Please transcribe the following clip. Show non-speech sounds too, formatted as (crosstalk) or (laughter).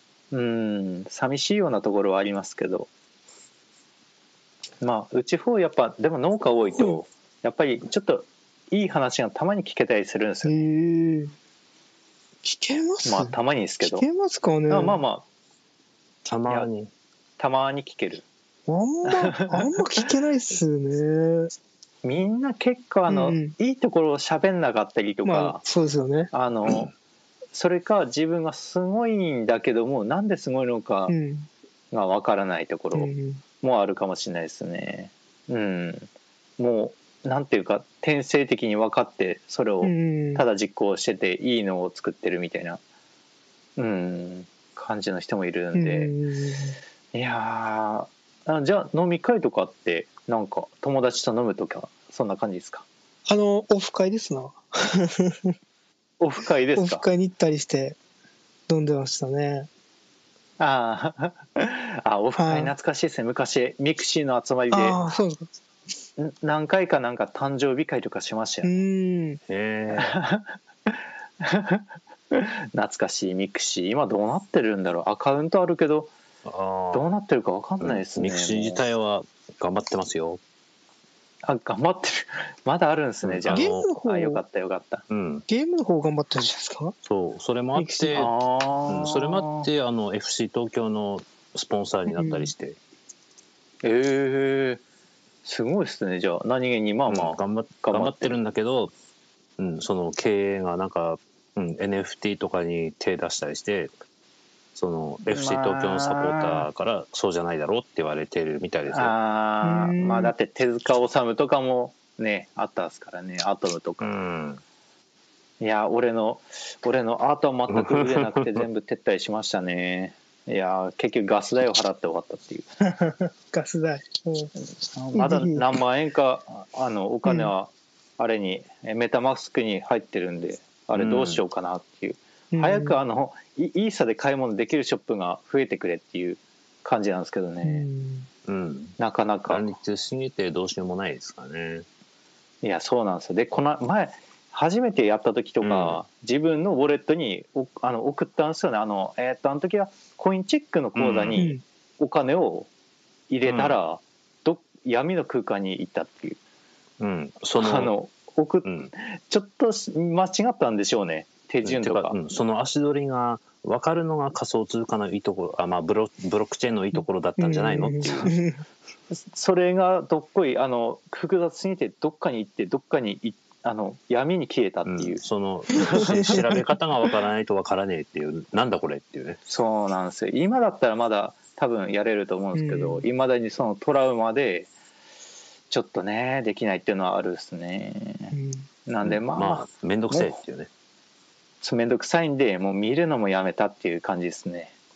うん寂しいようなところはありますけどまあうち方やっぱでも農家多いとやっぱりちょっといい話がたまに聞けたりするんですへよ、え聞けます、まあたまにですけ聞どけますかねあまあまあたまにたまに聞けるあんまあんま聞けないっすね (laughs) みんな結構あの、うんうんいいところを喋んなかったりとまあか、そうですよねあのそれか自分がすごいんだけどもなんですごいのかうん、がわからないとこうろん、もあるかもしれないですね。うん、もうなんていうか天性的に分かってそれをうんただ実行してていいのを作ってるみたいな、うん、感じの人もいるんで、うんいやーあじゃあ飲み会とかってなんか友達と飲むとかそんな感じですかあのオフ会ですなオフ会ですオフか会に行ったりして飲んでましたねあー (laughs) あオフは会い懐かしいですね昔ミクシーの集まりでああそうですかん何回かなんか誕生日会とかしましたうよ、ねーんえ懐かしいミクシー今どうなってるんだろうアカウントあるけどー、あどうなってるか分かんーないですね、ミクシー自もう体は頑張ってますよあ頑張ってる (laughs) まだあるんですねじゃあゲームの方あよかったよかったうんゲームの方頑張ってるんじゃないですかそうそれもあっミクシて、うん、それもあってあの FC 東京のスポンサーになったりして、ええすごいですねじゃあ何気にまあまあ、うん頑張っ頑張ってる頑張ってるんだけど、うん、その経営がなんか、うん、NFT とかに手出したりしてその FC まあ東京のサポーターからそうじゃないだろうって言われてるみたいですよ。あうーんまあだって手塚治虫とかもねあったですからねアトムとうか、ん、いや俺の俺のアートは全く売れなくて全部撤退しましたねいや結局ガス代を払って終わったっていうガス代。うんまだ何万円かあのお金はあれに、えメタマスクに入ってるんであれどうしようかなっていう、うん早くあのイイーサで買い物できるショップが増えてくれっていう感じなんですけどね、うんうん、なかなか管理中すぎてどうしようもないですかね。いやそうなんですよでこの前初めてやった時とか、自分のウォレットにおあの送ったんですよねあの,、えーっとあの時はコインチェックの口座うにんお金を入れたら、ど闇の空間に行ったっていううん、そのあの送っうん、ちょっとし間違ったんでしょうね手順とてかか、うんその足取りが分かるのが仮想通貨のいいところあ、まあ、ブロブロックチェーンのいいところだったんじゃないのっていう。うんそれがどっこいあの複雑すぎてどっかに行ってどっかにいあの闇に消えたっていう、うんその調べ方がわからないとわからねえっていうなんだこれっていうねそうなんですよ今だったらまだ多分やれると思うんですけどうんいま、未だにそのトラウマでちょっとねできないっていうのはあるですねうんなんでまあ、まあ面倒くせえっていうねそうめんどくさいんでもう見るのもやめたっていう感じですね